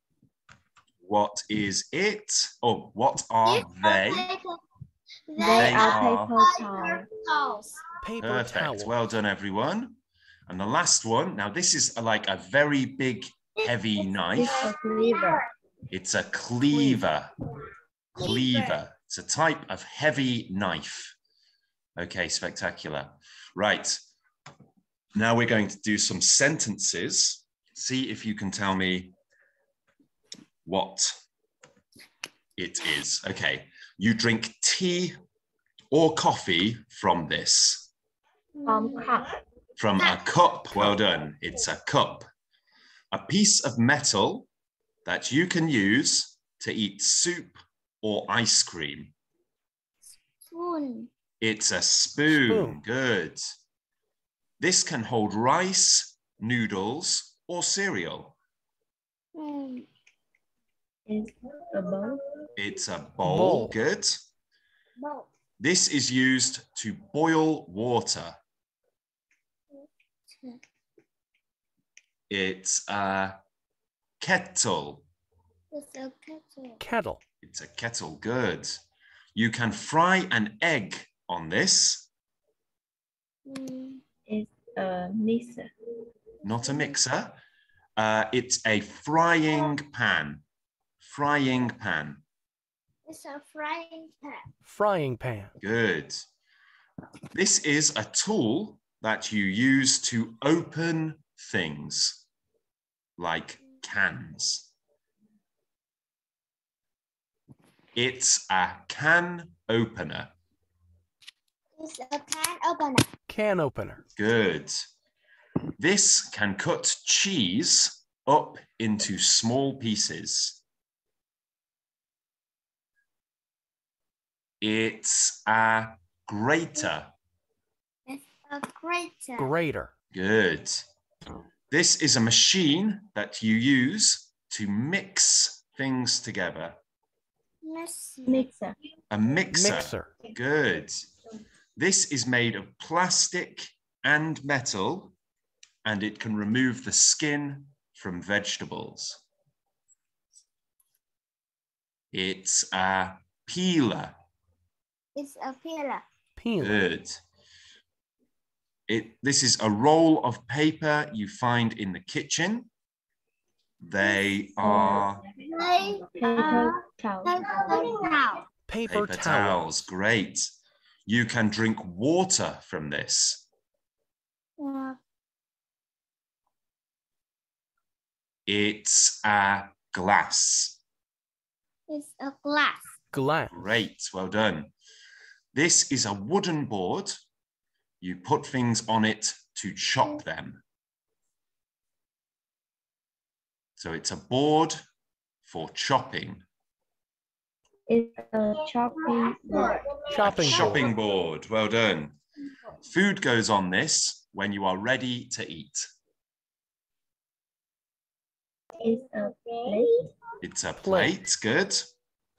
What is it? Oh, what are It's they? They, They are are- paper towel. paper towels. Paper Perfect. towel. Well done, everyone. And the last one. Now, this is uh, like a very big, heavy It's knife. a cleaver. It's a cleaver. Cleaver. It's a type of heavy knife. Okay, spectacular. Right. Now we're going to do some sentences. See if you can tell me what it is. Okay. You drink tea or coffee from this. From cup. From a cup. Well done. It's a cup. A piece of metal that you can use to eat soup or ice cream. Spoon. It's a spoon. Spoon. Good. This can hold rice, noodles, or cereal. Mm. Is a bowl. It's a bowl. Bowl. Good. Bowl. This is used to boil water. It's a kettle. It's a kettle. Kettle. It's a kettle. Good. You can fry an egg on this, Mm. Is a mixer. not a mixer. Uh, it's a frying pan. Frying pan. It's a frying pan. Frying pan. Good. This is a tool that you use to open things like cans. It's a can opener. It's a can opener. Can opener. Good. This can cut cheese up into small pieces. It's a grater. It's a grater. Grater. Good. This is a machine that you use to mix things together. Messy. Mixer. A mixer. Mixer. Good. This is made of plastic and metal, and it can remove the skin from vegetables. It's a peeler. It's a peeler. Peeler. Good. It, this is a roll of paper you find in the kitchen. They are Paper are towel. paper. Paper, paper towels. towels. Great. You can drink water from this. Uh, It's a glass. It's a glass. Glass. Great. Well done. This is a wooden board. You put things on it to chop them. So it's a board for chopping. is a chopping board. Chopping board. Shopping board. Well done. Food goes on this when you are ready to eat. Is a plate. It's a Plate. plate. Good.